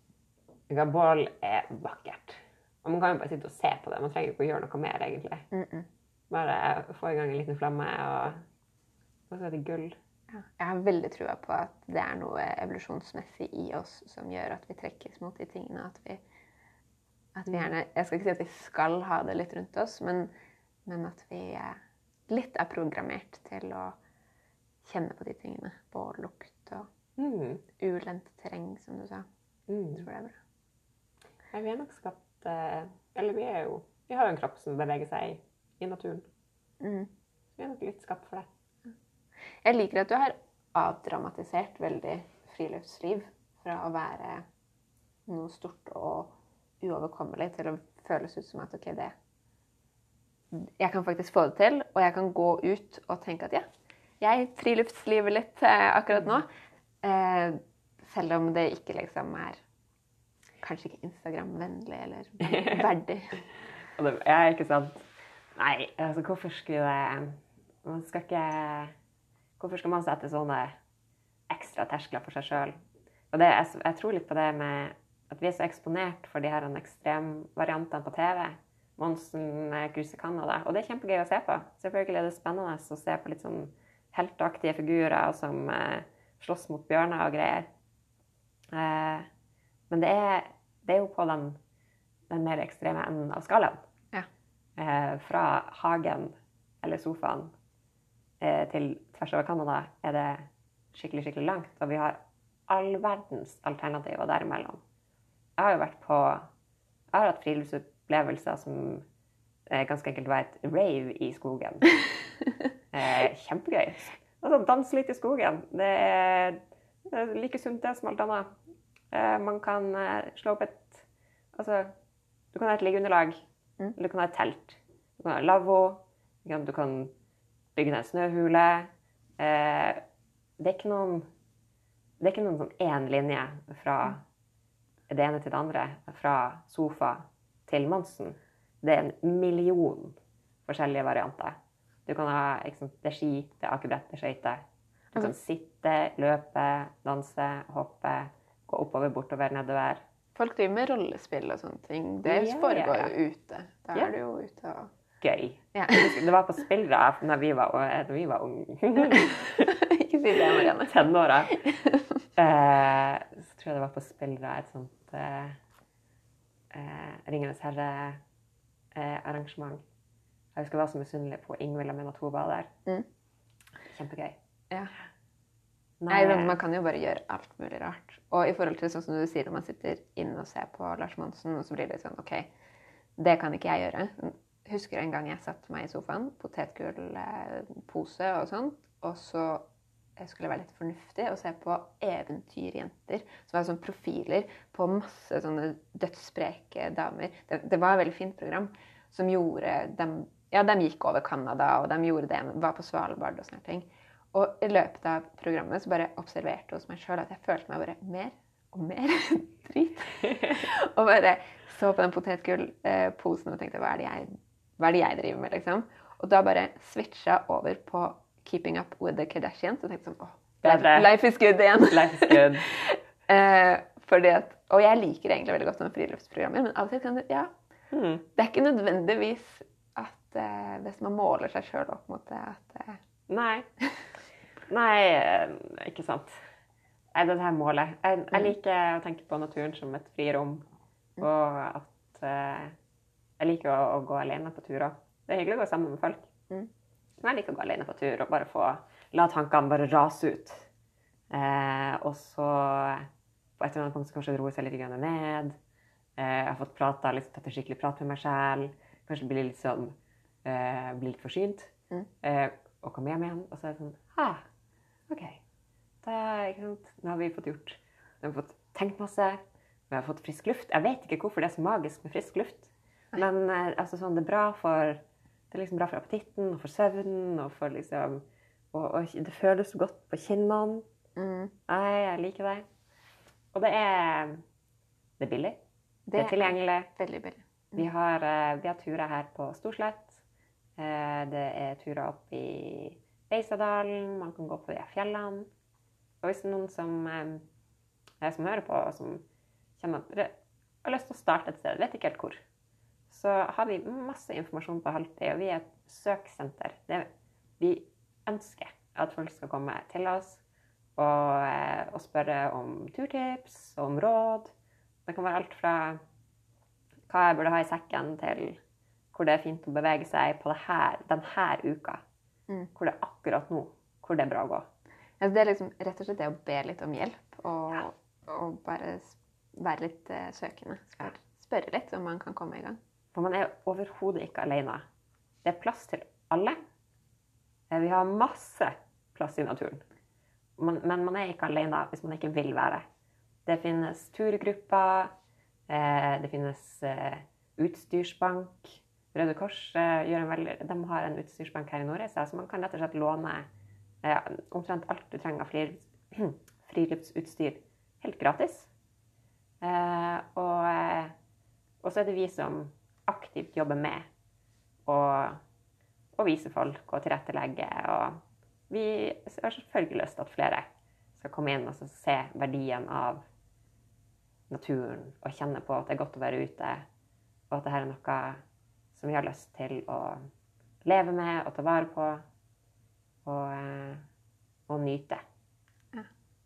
bål er vakkert. Og man kan jo bare sitte og se på det. Man trenger ikke å gjøre noe mer, egentlig. mm -mm. Bare få i gang en liten flamme, og, og så er det gull. Ja. Jeg har veldig trua på at det er noe evolusjonsmessig i oss som gjør at vi trekkes mot de tingene. At vi, at vi gjerne Jeg skal ikke si at vi skal ha det litt rundt oss, men, men at vi litt er programmert til å kjenne på de tingene. På lukt og Mm. ulendt terreng, som du sa. Jeg Mm. tror det er bra. Nei, vi er nok skapt eh, Eller vi er jo Vi har jo en kropp som beveger seg i, i naturen. Mm. Vi er nok litt skapt for det. Jeg liker at du har avdramatisert veldig friluftsliv fra å være noe stort og uoverkommelig til å føles ut som at ok, det Jeg kan faktisk få det til, og jeg kan gå ut og tenke at ja, jeg friluftsliver litt eh, akkurat nå. Eh, selv om det ikke liksom er Kanskje ikke Instagram-vennlig eller verdig. ja, ikke sant Nei, altså hvorfor skulle det Man skal ikke Hvorfor skal man sette sånne ekstra terskler for seg sjøl? Og det, jeg, jeg tror litt på det med at vi er så eksponert for de her ekstremvariantene på TV. Monsen gruser cruiser Canada. Og det er kjempegøy å se på. Selvfølgelig er det spennende å se på litt sånn helteaktige figurer som eh, slåss mot bjørner og greier. Eh, men det er, det er jo på den, den mer ekstreme enden av skalaen. Ja. Eh, fra hagen eller sofaen eh, til tvers over Canada er det skikkelig, skikkelig langt. Og vi har all verdens alternativer derimellom. Jeg har jo vært på Jeg har hatt friluftsopplevelser som eh, ganske enkelt var et rave i skogen. Eh, kjempegøy. Altså, danse litt i skogen. Det er, det er like sunt det som alt annet. Eh, man kan eh, slå opp et Altså, du kan ha et liggeunderlag. Mm. Du kan ha et telt. Du kan ha lavvo. Du kan, du kan bygge ned en snøhule. Eh, det er ikke noen Det er ikke noen sånn én linje fra det ene til det andre. Fra sofa til Monsen, det er en million forskjellige varianter. Du kan ha liksom, det er ski, det er akebrett, det er skøyter. Du kan sitte, løpe, danse, hoppe, gå oppover, bortover, nedover. Folk driver med rollespill og sånne ting. Det Ja, foregår ja, ja. ute. Da er du jo ute og Gøy. Ja. Det var på spillere da vi var, når vi var unge. Ikke si det, Marianne. tenåra. Eh, tror jeg det var på Spillra, et sånt eh, eh, Ringenes herre-arrangement. jeg husker jeg var så misunnelig på Ingvild og Mena var der. Mm. Kjempegøy. Ja. Nei, men Man kan jo bare gjøre alt mulig rart. Og i forhold til sånn som du sier, når man sitter inne og ser på Lars Monsen, og så blir det sånn OK, det kan ikke jeg gjøre. Husker en gang jeg satte meg i sofaen, potetgullpose og sånt, og så skulle være litt fornuftig og se på eventyrjenter. Som var sånn profiler på masse sånne dødsspreke damer. Det, det var et veldig fint program som gjorde dem Ja, de gikk over Canada, og de gjorde det, var på Svalbard og sånne ting. Og i løpet av programmet så bare observerte hos meg sjøl at jeg følte meg bare mer og mer drit. og bare så på den potetgullposen og tenkte hva er, jeg, hva er det jeg driver med, liksom? Og da bare switcha over på Keeping Up With The Kardashians. Og tenkte sånn åh, Bedre. life, life is good igjen. Life is good. Eh, fordi at, og jeg liker egentlig veldig godt sånne friluftsprogrammer, men av og til kan det Ja, Mm. det er ikke nødvendigvis at eh, hvis man måler seg sjøl opp mot det, at eh, Nei. Nei, eh, ikke sant. Nei, det her målet. Jeg, jeg Mm. liker å tenke på naturen som et frirom, og at eh, jeg liker å, å gå alene på turer. Det er hyggelig å gå sammen med folk. Men jeg liker å gå alene på tur og bare få la tankene bare rase ut. Eh, og så på et eller annet punkt så kanskje roe seg litt ned. Eh, jeg har fått prata, liksom, tatt en skikkelig prat med meg sjæl. Kanskje bli litt sånn eh, Bli litt forsynt. Mm. Eh, og komme hjem igjen, og så er det sånn Ha, OK. Da? Nå har vi fått gjort Vi har fått tenkt masse. Vi har fått frisk luft. Jeg vet ikke hvorfor det er så magisk med frisk luft. Men eh, altså, sånn, det er bra for det er liksom bra for appetitten og for søvnen. og for liksom, og, og Det føles godt på kinnene. mm, Nei, jeg liker det. Og det er, det er billig. Det er tilgjengelig. veldig billig. Vi har, eh, vi har turer her på Storslett. Eh, Det er turer opp i Beisadalen. Man kan gå på de fjellene. Og hvis det er noen som, eh, som hører på, som kjenner at har lyst til å starte et sted, vet ikke helt hvor, så har vi masse informasjon på HALTI, og vi er et søksenter. Det, vi ønsker at folk skal komme til oss og, eh, og spørre om turtips om råd. Det kan være alt fra hva jeg burde ha i sekken, til hvor det er fint å bevege seg på det her, denne uka. Mm. Hvor det er akkurat nå hvor det er bra å gå. Ja, det er liksom rett og slett det å be litt om hjelp, og, Ja. og bare være litt eh, søkende. Spør, Spørre litt om man kan komme i gang. For man er overhodet ikke alene. Det er plass til alle. Eh, Vi har masse plass i naturen. Men man er ikke alene hvis man ikke vil være. Det finnes turgrupper, eh, det finnes eh, utstyrsbank. Røde Kors veldig, de har en utstyrsbank her i Nordreisa, så man kan rett og slett låne omtrent alt du trenger av friluftsutstyr helt gratis. Og så er det vi som aktivt jobber med å, vise folk og tilrettelegge. Og vi har selvfølgelig lyst til at flere skal komme inn og se verdien av naturen og kjenne på at det er godt å være ute, og at dette er noe som vi har lyst til å leve med og ta vare på og, eh, og nyte.